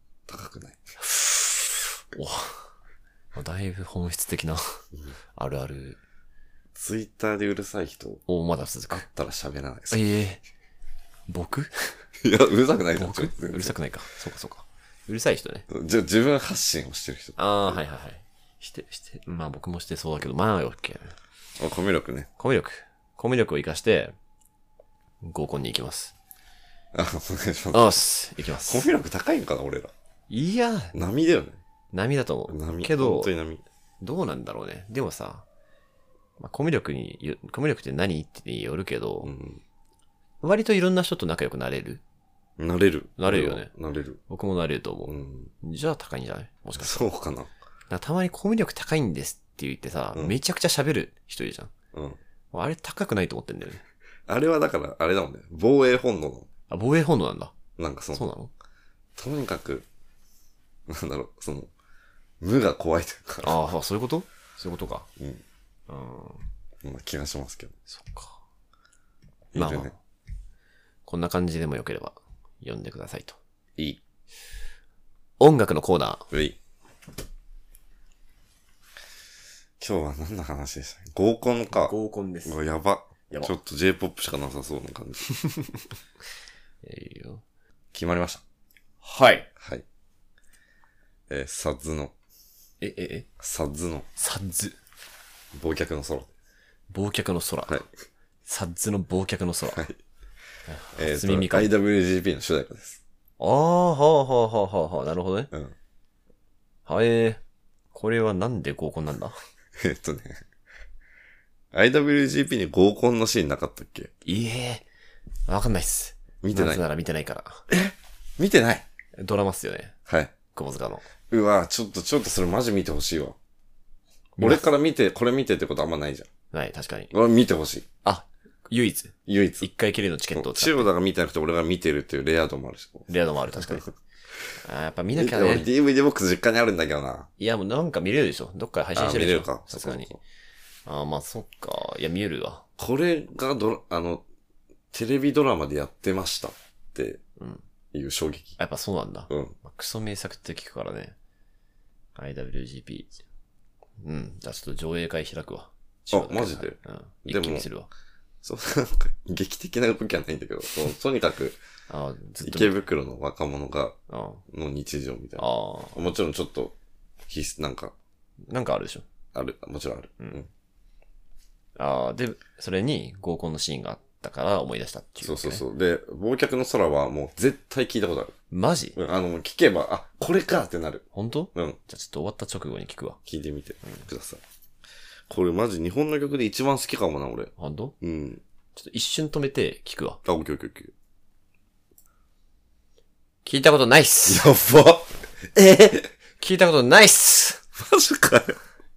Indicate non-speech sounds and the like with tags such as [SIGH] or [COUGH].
高くない。おだいぶ本質的な、あるあるツイッターでうるさい人、をまだ続あっく。たら喋らない。いえ、 [LAUGHS] 僕いや、うるさくない僕うるさくくないか。そうかそうか。うるさい人ね。じゃ自分発信をしてる人。あああ、はいはいはい。して、して、まあ僕もしてそうだけど、まあ OK。コミュ力ね。コミュ力。コミュ力を活かして、合コンに行きます。あ、お願いします。よし、いきまコす。ミュ力高いんかな、俺ら。いや、波だよね。波だと思う。波。け本ど当、に波。どうなんだろうね。でもさ、まあ、コミュ力によ、コミュ力って何ってによるけど、うん。割といろんな人と仲良くなれる。なれる。なれるよねなれる。僕もなれると思うう。ん。じゃあ高いんじゃないもしかして。そうかな。なんかたまにコミュ力高いんですって言ってさ、うんめちゃくちゃ喋る人いるじゃん。うん。あれ高くないと思ってんだよね。あれはだから、あれだもんね。防衛本能の。あ、防衛本能なんだ。なんかその、そうなのとにかく、なんだろう、その、無が怖いというか、ああ、そういうことそういうことか。うん。うん。そんな気がしますけど。そっか。いまあるまあね。。こんな感じでもよければ、読んでくださいと。いい。音楽のコーナー。うい。今日は何の話でしたっけ合コンか。合コンでうわやば。やばちょっと J-POP しかなさそうな感じ。いいよ。決まりました。はい。はい。えー、サッズの、え、え、え、サッズの、サッズ。忘却の空。忘却の空。はい。サッズの忘却の空。いえー、と初耳か IWGP の主題歌です。ああ、はあはあはあはあはあ、なるほどね。うん。はい、えー。これはなんで合コンなんだ [LAUGHS] えーっとね。IWGP に合コンのシーンなかったっけいいえ。わかんないっす。見てなぜい。なら見てないから。見てないドラマっすよね。はい。雲塚の。うわちょっと、ちょっとそれマジ見てほしいわ。俺から見て、これ見てってことあんまないじゃん。ない、確かに。俺は見てほしい。あ、唯一。唯一一。回きりのチケットを使千う。代田が見てなくて俺が見てるっていうレア度もあるし。レアのもあ [LAUGHS] る、確かに。あーやっぱ見なきゃえ俺ね。 DVD ボックス実家にあるんだけどな。いや、もうなんか見れるでしょ。どっかで配信あして見るれでるしょか。。さすがにそう。ああ、まあ、そっか。いや、見えるわ。そうそうこれがドラ、あの、テレビドラマでやってましたってうん。いう衝撃。やっぱそうなんだ。うん。まあクソ名作って聞くからね。IWGP。うん。じゃあちょっと上映会開くわ。あマジでうん。でも一気にするわ。そう、なんか、劇的な動きはないんだけど、そうとにかく、ああ、ずっと池見。袋の若者が、あの日常みたいな。あ。あもちろんちょっと、ひす、なんか、あなんかあるでしょ。ある、もちろんある。うんああ、で、それに合コンのシーンがあったから思い出したっていう、そうそうう。そう。で、忘却の空はもう絶対聞いたことある。マジうん、あの、聞けば、あ、これかってなる。本当うん、じゃあちょっと終わった直後に聞くわ。聞いてみてください。これマジ日本の曲で一番好きかもな、俺。本当うん。ちょっと一瞬止めて聞くわ。あ、オッケーオッケーオッケ聞いたことないっす。ー。や [LAUGHS] ばえ聞いたことないっす。マジかよ。